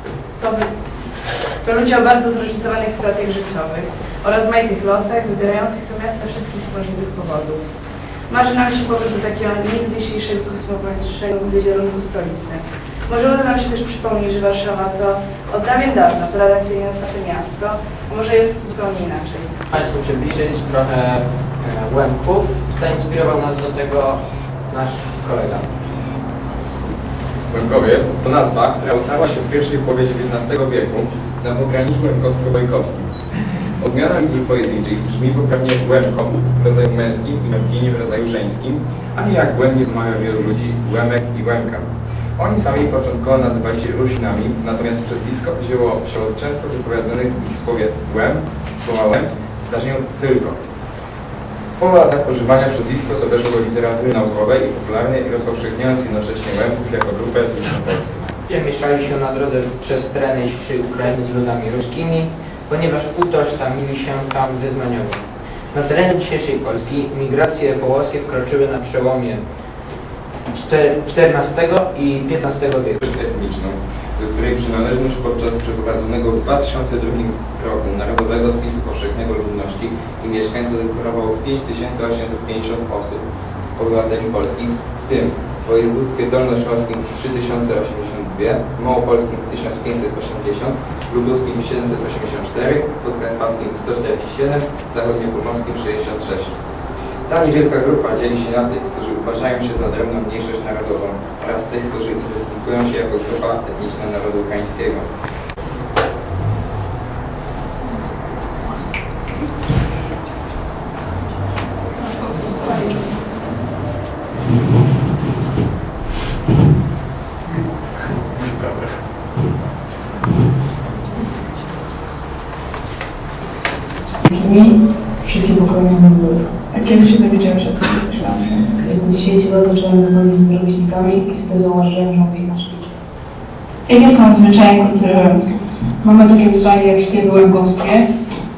to, to ludzie o bardzo zróżnicowanych sytuacjach życiowych o rozmaitych losach, wybierających to miasto ze wszystkich możliwych powodów. Marzy nam się powrót do takiego niegdysiejszego kosmopolitycznego wizerunku stolicy. Może uda nam się też przypomnieć, że Warszawa to od dawien dawna to redakcyjnie otwarte miasto, a może jest zupełnie inaczej. Państwu przybliżyć trochę e, Łemków. Zainspirował nas do tego nasz kolega. Łemkowie to nazwa, która utarła się w pierwszej połowie XIX wieku na pograniczu łemkowsko-bojkowskim. Odmiana liczby pojedynczych brzmi poprawnie Łemkom w rodzaju męskim i Łemkinie w rodzaju żeńskim, a nie jak błędnie wymawia wielu ludzi Łemek i Łemka. Oni sami początkowo nazywali się Rusinami, natomiast przezwisko wzięło się od często wypowiadanych w ich słowie Łem, słowa Łem, zdarzeniu tylko. Po latach używania przezwisko to weszło do literatury naukowej i popularnej i rozpowszechniając jednocześnie Łemków jako grupę etniczną polską. Przemieszczali się na drodze przez tereny dzisiejszej Ukrainy z ludami ruskimi, ponieważ utożsamili się tam wyznaniowo. Na tereny dzisiejszej Polski migracje wołoskie wkroczyły na przełomie XIV i XV wieku. etniczną, do której przynależność podczas przeprowadzonego w 2002 roku Narodowego Spisu Powszechnego Ludności i mieszkańców zadekorowało 5850 osób, obywateli polskich, w tym w województwie dolnośląskim 3082, małopolskim 1580, lubuskim 784, podkarpackim 147, zachodniopomorskim 66. Ta niewielka grupa dzieli się na tych, którzy uważają się za drobną mniejszość narodową oraz tych, którzy identyfikują się jako grupa etniczna narodu ukraińskiego. wszystkimi, były. A kiedy się dowiedziałem, że to jest ślad? Jak 10 lat zacząłem wychodzić z rówieśnikami i wtedy zauważyłem, że mówię inaczej. Jakie są zwyczaje kultury Łemki? Mamy takie zwyczaje jak śpiewy łemkowskie,